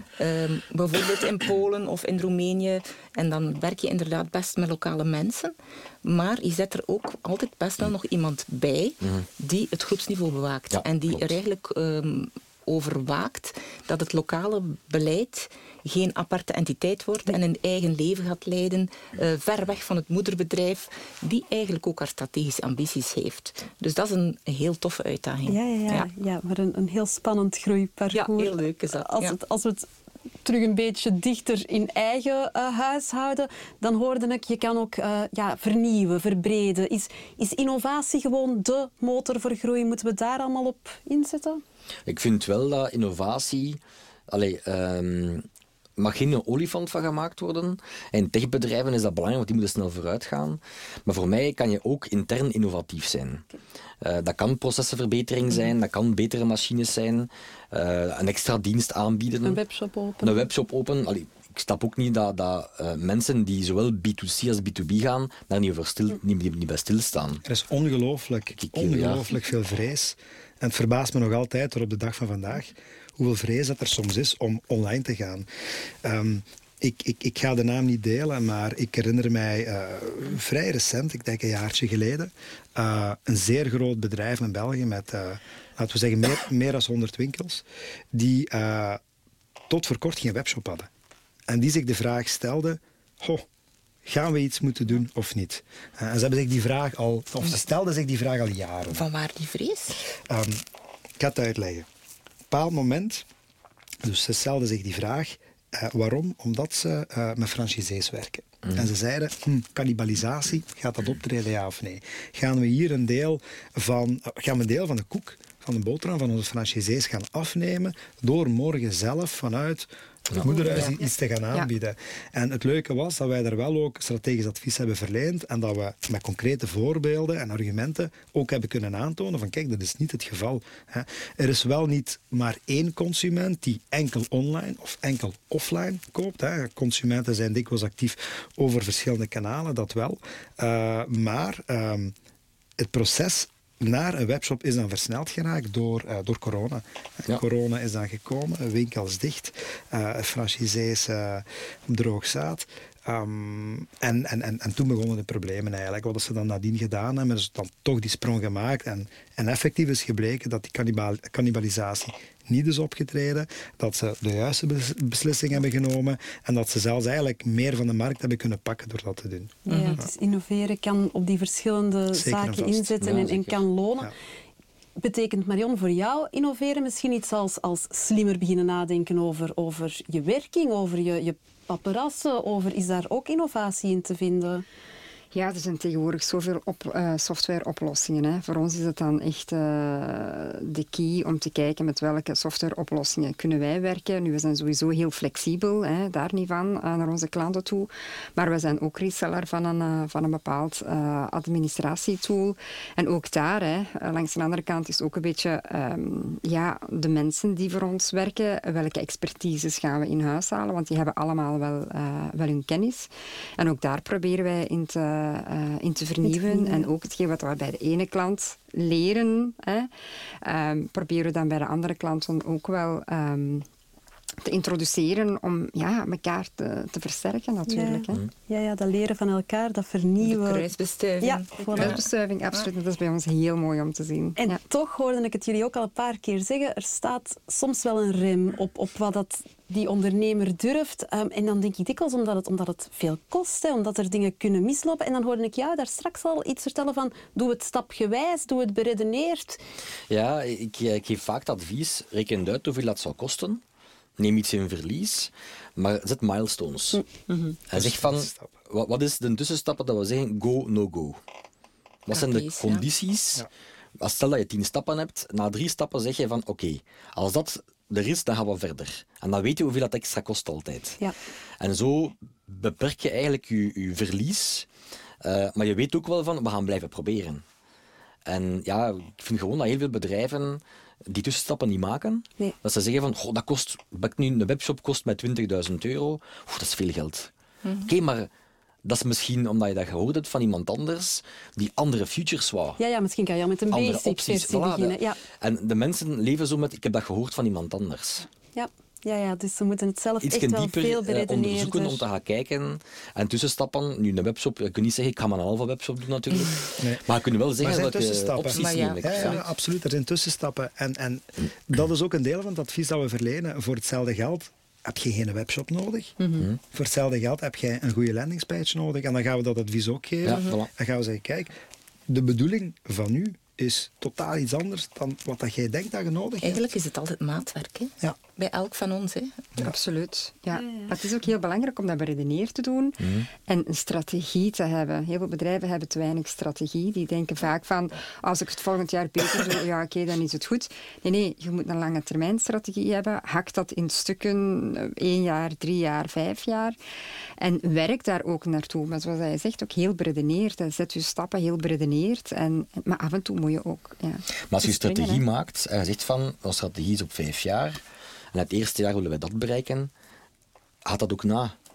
Ehm, bijvoorbeeld in Polen of in Roemenië. En dan werk je inderdaad best met lokale mensen. Maar je zet er ook altijd best wel nog iemand bij die het groepsniveau bewaakt. Ja, en die klopt. er eigenlijk ehm, over waakt dat het lokale beleid geen aparte entiteit wordt en een eigen leven gaat leiden, eh, ver weg van het moederbedrijf, die eigenlijk ook haar strategische ambities heeft. Dus dat is een heel toffe uitdaging. Ja, ja, ja. ja. maar een, een heel spannend groeiparcours. Ja, heel leuk is dat, Als, het, als we het terug een beetje dichter in eigen eh, huis houden, dan hoorde ik, je kan ook eh, ja, vernieuwen, verbreden. Is, is innovatie gewoon de motor voor groei? Moeten we daar allemaal op inzetten? Ik vind wel dat innovatie. Allee, ehm, mag geen olifant van gemaakt worden. En in techbedrijven is dat belangrijk, want die moeten snel vooruit gaan. Maar voor mij kan je ook intern innovatief zijn. Eh, dat kan processenverbetering zijn, dat kan betere machines zijn, eh, een extra dienst aanbieden. Een webshop open? Een webshop open. Allee, ik snap ook niet dat, dat eh, mensen die zowel B2C als B2B gaan, daar niet, over stil, niet, niet, niet bij stilstaan. Er is ongelooflijk, ja. ongelooflijk veel vrees. En het verbaast me nog altijd, tot op de dag van vandaag, hoeveel vrees dat er soms is om online te gaan. Ehm, ik, ik, ik ga de naam niet delen, maar ik herinner mij eh, vrij recent, ik denk een jaartje geleden, eh, een zeer groot bedrijf in België met, eh, laten we zeggen, meer, meer dan 100 winkels, die tot voor kort geen webshop hadden. En die zich de vraag stelden, "Goh, gaan we iets moeten doen of niet? En ze hebben zich die vraag al, of ze stelden zich die vraag al jaren. Van waar die vrees? Ehm, ik ga het uitleggen. Op een bepaald moment, dus ze stelden zich die vraag, eh, waarom? Omdat ze eh, met franchisees werken. En ze zeiden, hm, cannibalisatie, gaat dat optreden, ja of nee? Gaan we hier een deel van, eh, gaan we een deel van de koek, van de boterham van onze franchisees gaan afnemen, door morgen zelf vanuit moederhuis Ja. iets te gaan aanbieden. En het leuke was dat wij daar wel ook strategisch advies hebben verleend en dat we met concrete voorbeelden en argumenten ook hebben kunnen aantonen van kijk, dat is niet het geval. Hè. Er is wel niet maar één consument die enkel online of enkel offline koopt. Hè. Consumenten zijn dikwijls actief over verschillende kanalen, dat wel. Uh, maar ehm, het proces naar een webshop is dan versneld geraakt door, uh, door corona. Ja. Corona is dan gekomen, winkels dicht, uh, franchisees uh, droog zaad. Um, en, en, en, en toen begonnen de problemen eigenlijk. Wat ze dan nadien gedaan hebben, is dan toch die sprong gemaakt. En, en effectief is gebleken dat die cannibal, cannibalisatie niet is opgetreden, dat ze de juiste beslissing hebben genomen en dat ze zelfs eigenlijk meer van de markt hebben kunnen pakken door dat te doen. Ja, dus innoveren kan op die verschillende Zeker zaken inzetten Ja, en, en kan lonen. Ja. Betekent Marion voor jou innoveren misschien iets als, als slimmer beginnen nadenken over, over je werking, over je, je paparassen, over is daar ook innovatie in te vinden? Ja, er zijn tegenwoordig zoveel op, uh, softwareoplossingen. Hè. Voor ons is het dan echt uh, de key om te kijken met welke softwareoplossingen kunnen wij werken. Nu, we zijn sowieso heel flexibel, hè, daar niet van, uh, naar onze klanten toe. Maar we zijn ook reseller van een, van een bepaald administratietool. En ook daar, hè, langs de andere kant, is ook een beetje um, ja, de mensen die voor ons werken. Welke expertises gaan we in huis halen? Want die hebben allemaal wel, wel hun kennis. En ook daar proberen wij in te in te vernieuwen. En ook hetgeen wat we bij de ene klant leren, hè, um, proberen we dan bij de andere klant ook wel um, te introduceren om ja, elkaar te, te versterken natuurlijk. Ja. Hè. Ja, ja, dat leren van elkaar, dat vernieuwen. De kruisbestuiving. Ja, voilà. kruisbestuiving, absoluut. Dat is bij ons heel mooi om te zien. En ja. toch hoorde ik het jullie ook al een paar keer zeggen, er staat soms wel een rem op, op wat dat die ondernemer durft. Um, en dan denk ik dikwijls omdat het, omdat het veel kost, hè, omdat er dingen kunnen mislopen. En dan hoorde ik jou daar straks al iets vertellen van doe het stapgewijs, doe het beredeneerd. Ja, ik, ik geef vaak het advies, reken uit hoeveel dat zou kosten neem iets in verlies, maar zet milestones. Mm -hmm. En zeg van, wat, wat is de tussenstappen dat we zeggen go, no go? Wat zijn de condities? Ja. Stel dat je tien stappen hebt, na drie stappen zeg je van oké, okay, als dat er is, dan gaan we verder. En dan weet je hoeveel dat extra kost altijd. Ja. En zo beperk je eigenlijk je, je verlies, uh, maar je weet ook wel van we gaan blijven proberen. En ja, ik vind gewoon dat heel veel bedrijven die tussenstappen niet maken. Nee. Dat ze zeggen van, goh, dat kost, nu, een webshop kost mij 20.000 euro. Dat is veel geld. Mm -hmm. Oké, okay, maar dat is misschien omdat je dat gehoord hebt van iemand anders die andere futures wou. Ja, ja misschien kan je al met een andere basic opties beginnen. Ja. En de mensen leven zo met, ik heb dat gehoord van iemand anders. Ja. Ja, ja, dus ze moeten het zelf Iets echt wel dieper veel eh, beredeneerder... onderzoeken om te gaan kijken en tussenstappen. Nu, een webshop, ik kan niet zeggen, ik ga maar een halve webshop doen natuurlijk. Nee. Maar je kunt wel zeggen welke zijn tussenstappen. opties Maar ja. Ja, ja, Ja. absoluut. Er zijn tussenstappen. En, en dat is ook een deel van het advies dat we verlenen. Voor hetzelfde geld heb je geen webshop nodig. Voor hetzelfde geld heb je een goede landingspage nodig. En dan gaan we dat advies ook geven. Ja, voilà. Dan gaan we zeggen, kijk, de bedoeling van u is totaal iets anders dan wat dat jij denkt dat je nodig hebt. Eigenlijk is het altijd maatwerk, hè? Ja. Bij elk van ons, hè? Absoluut. Ja. Maar het is ook heel belangrijk om dat beredeneerd te doen en een strategie te hebben. Heel veel bedrijven hebben te weinig strategie. Die denken vaak van, als ik het volgend jaar beter doe, ja oké, dan is het goed. Nee, nee, je moet een lange termijn strategie hebben. Hak dat in stukken, eh, één jaar, drie jaar, vijf jaar. En werk daar ook naartoe. Maar zoals hij zegt, ook heel beredeneerd. hè. Zet je stappen heel beredeneerd. En, maar af en toe moet je ook... Ja, Maar als je strategie hè. maakt en je zegt van, onze strategie is op vijf jaar, en het eerste jaar willen we dat bereiken, gaat dat ook na.